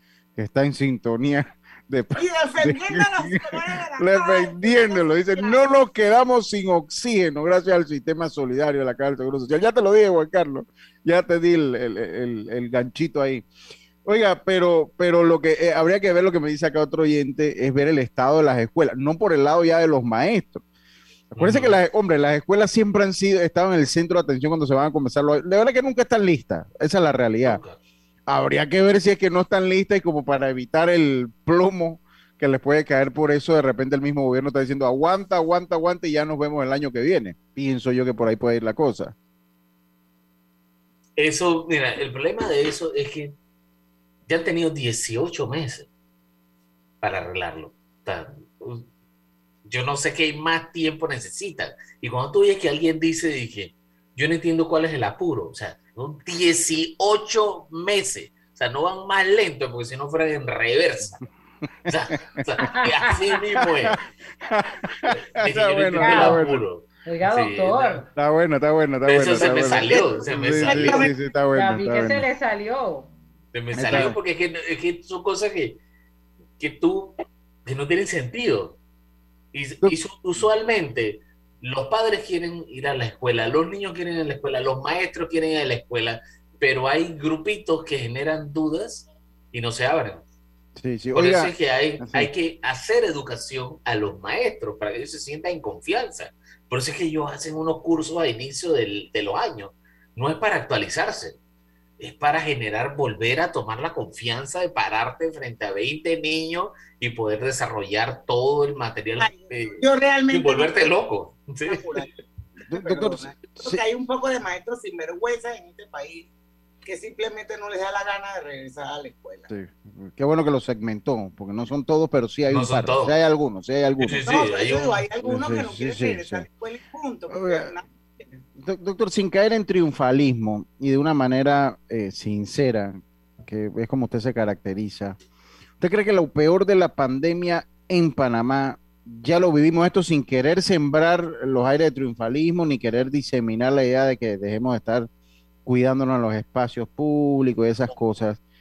que está en sintonía de, y defendiendo a los defendiéndolo. Dice, no nos quedamos sin oxígeno gracias al sistema solidario de la Caja del Seguro Social. Ya te lo dije, Juan Carlos. Ya te di el, el- el- el ganchito ahí. Oiga, pero, pero lo que eh, habría que ver lo que me dice acá otro oyente es ver el estado de las escuelas, no por el lado ya de los maestros. Acuérdense que las, hombre, las escuelas siempre han sido, estado en el centro de atención cuando se van a comenzar los, de verdad que nunca están listas, esa es la realidad. Habría que ver si es que no están listas y como para evitar el plomo que les puede caer por eso, de repente el mismo gobierno está diciendo aguanta, aguanta, aguanta y ya nos vemos el año que viene. Pienso yo que por ahí puede ir la cosa. Eso, mira, el problema de eso es que ya han tenido 18 meses para arreglarlo. Yo no sé qué más tiempo necesitan. Y cuando tú oyes que alguien dice, dije, yo no entiendo cuál es el apuro. O sea, son 18 meses. O sea, no van más lento porque si no fueran en reversa. O sea, o sea, que así mismo es. Es que yo no bueno, está bueno. Oiga, Sí, doctor. Está bueno, está bueno, está Eso bueno. se está me bueno. salió, se me Sí, sí, salió. Sí, sí, está bueno. Vi está que bueno. se le salió. Se me salió está. porque es que, es que son cosas que, que tú, que no tienen sentido. Y, y su- usualmente los padres quieren ir a la escuela, los niños quieren ir a la escuela, los maestros quieren ir a la escuela, pero hay grupitos que generan dudas y no se abren. Sí, sí. Por Oiga, eso es que hay, hay que hacer educación a los maestros para que ellos se sientan en confianza. Por eso es que ellos hacen unos cursos a inicio del- de los años. No es para actualizarse, es para generar, volver a tomar la confianza de pararte frente a 20 niños y poder desarrollar todo el material eh, Yo realmente. y volverte loco. Sí. Doctor, Porque hay un poco de maestros sinvergüenza en este país que simplemente no les da la gana de regresar a la escuela. Sí, qué bueno que lo segmentó, porque no son todos, pero sí hay No un par, sí hay algunos, sí hay algunos. Sí, sí, No, sí, hay un- hay algunos Sí, que no sí, quieren sí, regresar a sí. la escuela y punto. Doc- Doctor, sin caer en triunfalismo y de una manera eh, sincera, que es como usted se caracteriza, ¿usted cree que lo peor de la pandemia en Panamá ya lo vivimos esto sin querer sembrar los aires de triunfalismo ni querer diseminar la idea de que dejemos de estar cuidándonos en los espacios públicos y esas cosas?